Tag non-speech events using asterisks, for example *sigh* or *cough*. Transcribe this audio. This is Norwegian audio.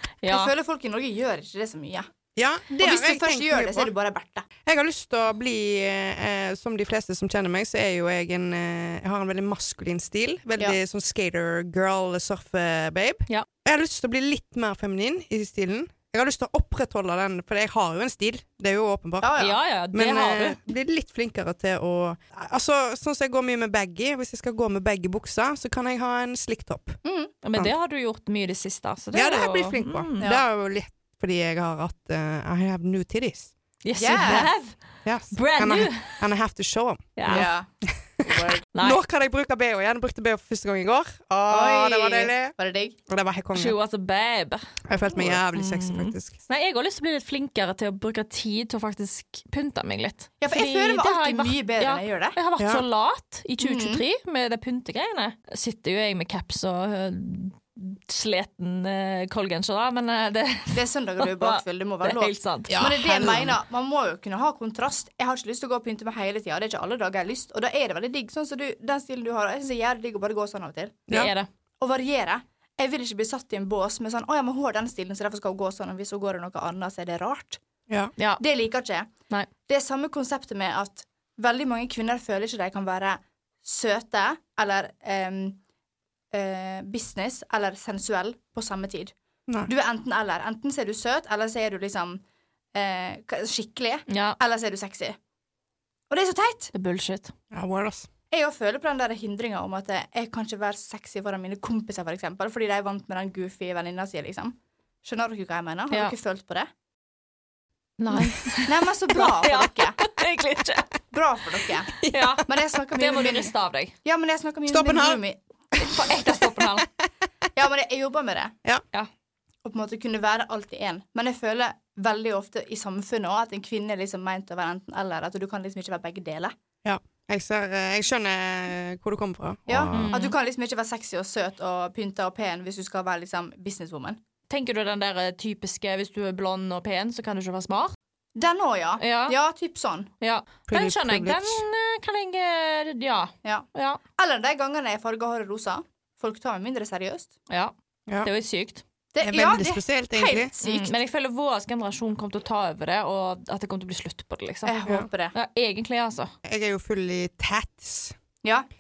Ja. Jeg føler folk i Norge gjør ikke det så mye. ja det Og har hvis jeg du først tenkt gjør mye det, på. så er du bare Bertha. Jeg har lyst til å bli eh, Som de fleste som kjenner meg, så er jo jeg en eh, Jeg har en veldig maskulin stil. Veldig sånn skater girl, surfe-babe. Ja. Jeg har lyst til å bli litt mer feminin i stilen. Jeg har lyst til å opprettholde den, for jeg har jo en stil. Det er jo åpenbart. Ja, ja. Ja, ja, det Men har eh, du. bli litt flinkere til å Altså, Sånn som jeg går mye med baggy, hvis jeg skal gå med baggy bukser, så kan jeg ha en slik topp. Mm. Men det har du gjort mye i det siste. Så det ja, er det har jo- jeg blitt flink på. Mm. Det er jo litt fordi jeg har hatt eh, I have new titties. Yes, Yes. you have. Yes. Brand and, I, new. and I have to show 'em. Ja. *laughs* Word. Nei, Nå kan jeg bruke BH igjen. Jeg brukte BH for første gang i går. Å, Oi. det var deilig. Var det digg? Og det var helt konge. she was a babe. Jeg følte meg jævlig sexy, faktisk. Nei, jeg har lyst til å bli litt flinkere til å bruke tid til å faktisk pynte meg litt. Ja, for jeg Fordi føler meg det har alltid vært- mye bedre ja. enn jeg gjør det. Jeg har vært Ja. så lat i 2023 med de pyntegreiene. Sitter jo jeg med caps og øh, sleten øh, koldgenser, da, men øh, det, Det er søndag og du er bakfull, det må det være er lov. helt sant. Men det er det jeg mener. Man må jo kunne ha kontrast. Jeg har ikke lyst til å gå og pynte meg hele tida. Det er ikke alle dager jeg har lyst. Og da er det veldig digg. Sånn som du, den stilen du har, jeg syns det er jævlig digg å bare gå sånn av og til. Det Ja. er det. å variere. Jeg vil ikke bli satt i en bås med sånn 'Å ja, men hun har den stilen, så derfor skal hun gå sånn.' Og hvis hun går i noe annet, så er det rart. Ja. Ja. Det liker ikke jeg. Nei. Det er samme konseptet med at veldig mange kvinner føler ikke de kan være søte eller em, eh, business eller sensuell på samme tid. Nei. Du er enten eller. Enten så er du søt, eller så er du liksom eh, hva- skikkelig, ja. eller så er du sexy. Og det er så teit! Det er bullshit. Ja, word, ass. Jeg også føler på den der hindringa om at eh, jeg kan ikke være sexy foran mine kompiser, for eksempel, fordi de er vant med den goofy venninna si, liksom. Skjønner dere hva jeg mener? Har Ja. dere følt på det? *laughs* Nei, Nei, men så *laughs* bra for Ja. dere. egentlig ikke. Bra for dere. *laughs* Ja. Men jeg snakker Det mye må med du min riste av deg. Ja, men jeg snakker mye Stopp med en min hal. roomie. På ekte stoppenhall. Ja, men jeg, jeg jobber med det. Ja. Ja. Og på en måte kunne være alt i én. Men jeg føler veldig ofte i samfunnet òg at en kvinne er liksom meint å være enten eller. At du kan liksom ikke være begge deler. Jeg, ser, eh, jeg skjønner hvor du kommer fra. Ja. Og, At du kan liksom ikke være sexy og søt og pynta og pen hvis du skal være liksom businesswoman. Tenker du den der eh, typiske hvis du er blond og pen, så kan du ikke være smart? Den òg, ja. Ja. Ja, typ sånn. Ja. Den Pretty skjønner jeg. privilege. Den eh, kan jeg eh, Ja. Ja. Ja. Eller de gangene jeg farger håret rosa. Folk tar meg mindre seriøst. ja. Ja. Det er jo helt sykt. Det er ja, veldig det spesielt, er egentlig. Mm. helt sykt. Men jeg føler vår generasjon kommer til å ta over det, og at det kommer til å bli slutt på det, liksom. Jeg håper det. Ja, egentlig, altså. Jeg er jo full i tats. Ja.